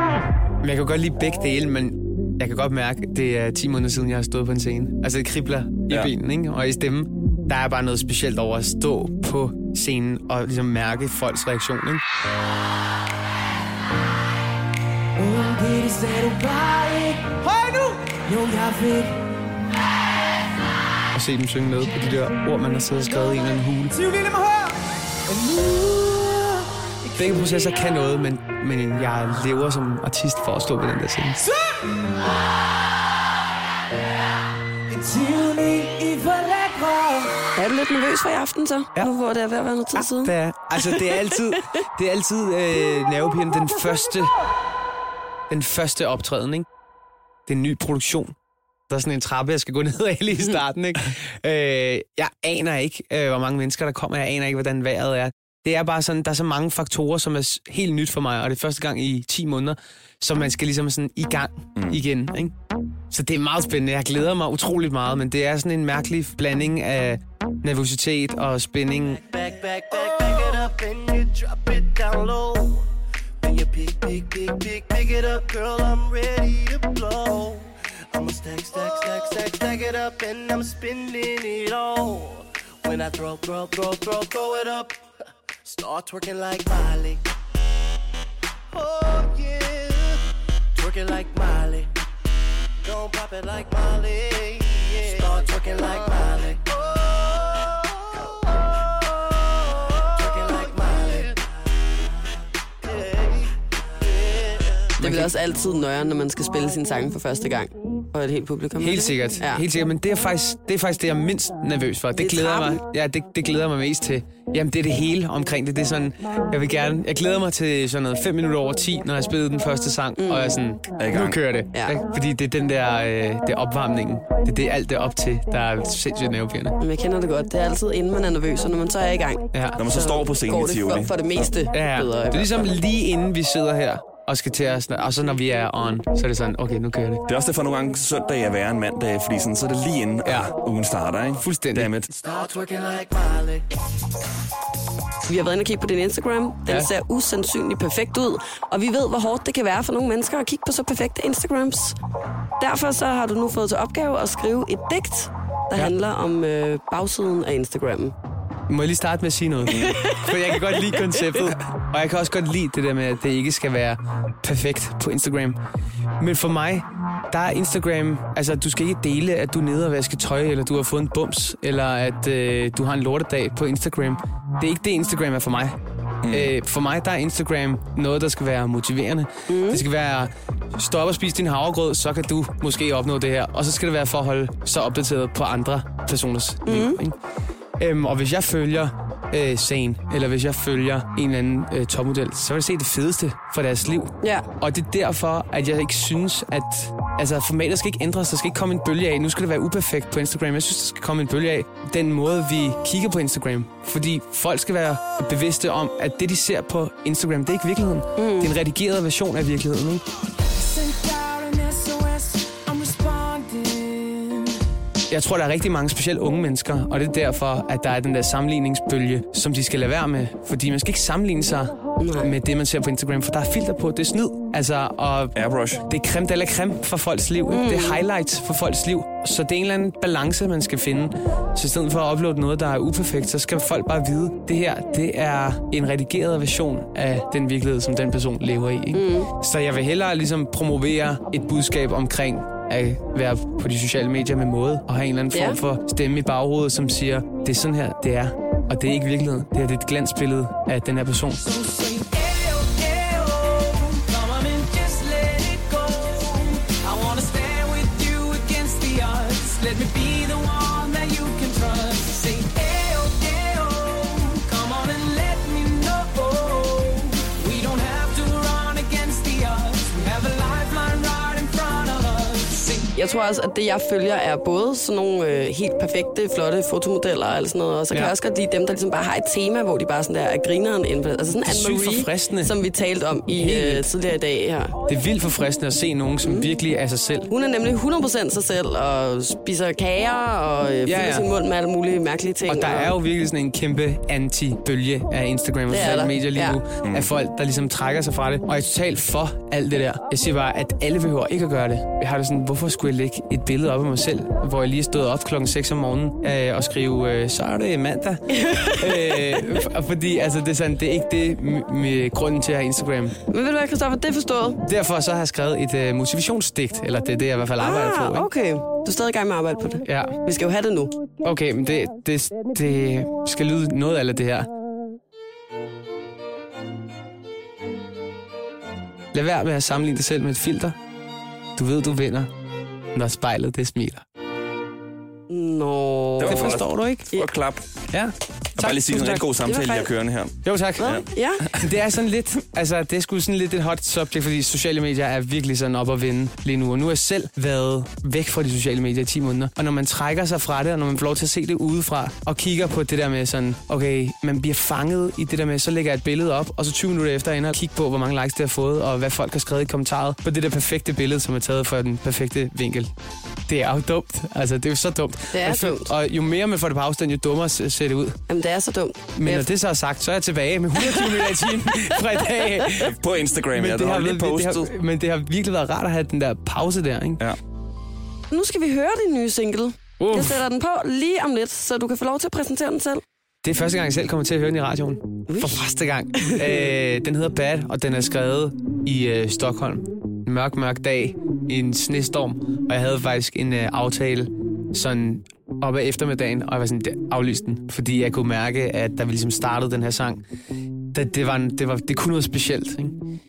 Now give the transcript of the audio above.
Men jeg kan godt lide begge dele, men jeg kan godt mærke, at det er 10 måneder siden, jeg har stået på en scene. Altså, det kribler i Ja. benen, ikke? Og i stemmen. Der er bare noget specielt over at stå på scenen og ligesom mærke folks reaktion, ikke? Høj nu! Nogen har fedt Og se dem synge med på de der ord, man har siddet og skrevet i en eller anden hule. Begge processer kan noget, men, men jeg lever som artist for at stå på den der scene. Er du lidt nervøs for i aften så? Ja. Nu hvor det er ved at være noget tid siden. Det er, altså, det er altid, det er altid øh, nervepirrende. Den første, den første optræden, ikke? Det er en ny produktion. Der er sådan en trappe, jeg skal gå ned af lige i starten, ikke? øh, jeg aner ikke, øh, hvor mange mennesker der kommer. Jeg aner ikke, hvordan vejret er. Det er bare sådan, der er så mange faktorer, som er helt nyt for mig, og det er første gang i 10 måneder, så man skal ligesom sådan i gang mm. igen, ikke? Så det er meget spændende. Jeg glæder mig utroligt meget, men det er sådan en mærkelig blanding af nervøsitet og spænding. Back, back, back, back it up and you drop it down low. When you pick, pick, pick, pick, pick it up, girl, I'm ready to blow. Stack, stack, stack, stack, stack it up and I'm spending it all. When I throw, throw, throw, throw, throw it up, start twerking like Miley. Oh yeah, twerking like Miley. Don't pop it like Miley. Yeah. Start twerking like Miley. Like Yeah. Det bliver også altid nøjere, når man skal spille sin sang for første gang. For et helt publikum. Helt sikkert. Ja. Helt sikkert. Men det er, faktisk, det er faktisk det, jeg er mindst nervøs for. Det, Det er glæder jeg mig, trappen. ja, det, det glæder mig mest til. Jamen, det er det hele omkring det. Det er sådan, jeg vil gerne... Jeg glæder mig til sådan noget 5 minutter over 10, når jeg spillede den første sang, mm. og jeg er sådan, Er i nu kører det. Ja. Ikke? Fordi det er den der, øh, det er opvarmningen. Det er det, alt det op til, der er sindssygt nervepirrende. Men jeg kender det godt. Det er altid inden man er nervøs, og når man så er i gang, Ja. Når man så står på scenen går i det Tivoli. for, for det meste Ja, bedre. Det er ligesom lige inden vi sidder her og skal til at Og så når vi er on, så er det sådan, okay, nu kører det. Det er også derfor nogle gange søndag er værre end mandag, fordi sådan, så er det lige inden Ja. ugen starter, ikke? Fuldstændig. Dammit. Vi har været inde og kigge på din Instagram. Den Ja. ser usandsynligt perfekt ud. Og vi ved, hvor hårdt det kan være for nogle mennesker at kigge på så perfekte Instagrams. Derfor så har du nu fået til opgave at skrive et digt, der Ja. ja. handler om øh, bagsiden af Instagram. Må jeg lige starte med at sige noget? For jeg kan godt lide konceptet, og jeg kan også godt lide det der med, at det ikke skal være perfekt på Instagram. Men for mig, der er Instagram, altså du skal ikke dele, at du er nede og vaske tøj, eller du har fået en bums, eller at øh, du har en lortedag på Instagram. Det er ikke det, Instagram er for mig. Mm. Øh, for mig, der er Instagram noget, der skal være motiverende. Mm. Det skal være, stå op og spise din havregrød, så kan du måske opnå det her. Og så skal det være for at holde så opdateret på andre personers mm. liv. Ikke? Øhm, og hvis jeg følger øh, Zane, eller hvis jeg følger en eller anden øh, topmodel, så vil jeg se det fedeste for deres liv. Ja. Og det er derfor, at jeg ikke synes, at altså, formatet skal ikke ændres. Der skal ikke komme en bølge af. Nu skal det være uperfekt på Instagram. Jeg synes, der skal komme en bølge af den måde, vi kigger på Instagram. Fordi folk skal være bevidste om, at det, de ser på Instagram, det er ikke virkeligheden. Mm. Det er en redigeret version af virkeligheden. Ikke? Jeg tror, der er rigtig mange specielt unge mennesker, og det er derfor, at der er den der sammenligningsbølge, som de skal lade være med. Fordi man skal ikke sammenligne sig Nej. med det, man ser på Instagram, for der er filter på. Det er snyd. Altså, og Airbrush. det er creme de la creme for folks liv. Mm. Det er highlights for folks liv. Så det er en eller anden balance, man skal finde. Så i stedet for at uploade noget, der er uperfekt, så skal folk bare vide, det her, det er en redigeret version af den virkelighed, som den person lever i. Ikke? Mm. Så jeg vil hellere ligesom promovere et budskab omkring at være på de sociale medier med måde, og have en eller anden form Ja. for stemme i baghovedet, som siger, det er sådan her, det er. Og det er ikke virkeligheden. Det her det er et glansbillede af den her person. Let me be the one Jeg tror også, at det, jeg følger, er både sådan nogle øh, helt perfekte, flotte fotomodeller og sådan noget, og så kan Ja. jeg også godt lide dem, der ligesom bare har et tema, hvor de bare sådan der er grineren inden for Altså sådan Anne-Marie, forfriskende. som vi talte om i øh, tidligere i dag her. Det er vildt forfriskende at se nogen, som virkelig er sig selv. Hun er nemlig 100% sig selv og spiser kager og øh, fylder ja. sin mund med alle mulige mærkelige ting. Og der er jo virkelig sådan en kæmpe anti-bølge af Instagram og sociale medier lige Ja. nu. Af folk, der ligesom trækker sig fra det. Og jeg er totalt for alt det der. Jeg siger bare, at alle behøver ikke at gøre det. Jeg har det sådan, hvorfor skulle jeg lægge et billede op af mig selv, hvor jeg lige stod op klokken 6 om morgenen øh, og skrive, øh, så er det mandag. øh, fordi altså, det, er sådan, det er ikke det med grunden til at have Instagram. Men ved du hvad, Christoffer, det forstået. Derfor så har jeg skrevet et øh, motivationsdigt, eller det er det, jeg i hvert fald arbejder på. Ah, Ikke? okay. Du er stadig i gang med at arbejde på det. Ja, Vi skal jo have det nu. okay, men det, det, det skal lyde noget af det her. Lad være med at sammenligne dig selv med et filter. Du ved, du vinder, når spejlet det smiler. Nå. Det forstår du ikke? Et klap. Ja. Og bare lige sige, en rigtig god samtale, jeg er kørende her. Jo, tak. Hvad? Ja. Det er sådan lidt, altså det er sgu sådan lidt et hot subject, fordi sociale medier er virkelig sådan op at vinde lige nu. Og nu har jeg selv været væk fra de sociale medier i 10 måneder. Og når man trækker sig fra det, og når man får lov til at se det udefra, og kigger på det der med sådan, okay, man bliver fanget i det der med, så lægger jeg et billede op, og så 20 minutter efter ender og kigge på, hvor mange likes det har fået, og hvad folk har skrevet i kommentaret på det der perfekte billede, som er taget fra den perfekte vinkel. Det er jo dumt. Altså, det er jo så dumt. Det er føler- dumt. Og jo mere man får det på afstand, jo dummere ser det ud. Jamen, det er så dumt. Men når det så er sagt, så er jeg tilbage med 100 km i timen fra i dag. På Instagram, ja. Men Du det, har lige været, det, postet. har, men det har virkelig været rart at have den der pause der, ikke? Ja. Nu skal vi høre din nye single. Uh. Jeg sætter den på lige om lidt, så du kan få lov til at præsentere den selv. Det er første gang, jeg selv kommer til at høre den i radioen. For første gang. øh, den hedder Bad, og den er skrevet i øh, Stockholm. En mørk, mørk dag en snestorm. Og jeg havde faktisk en øh, aftale sådan op ad eftermiddagen, og jeg var sådan, det, aflyste den. Fordi jeg kunne mærke, at da vi ligesom startede den her sang, det, det, var, en, det, var, det kunne noget specielt. Ikke?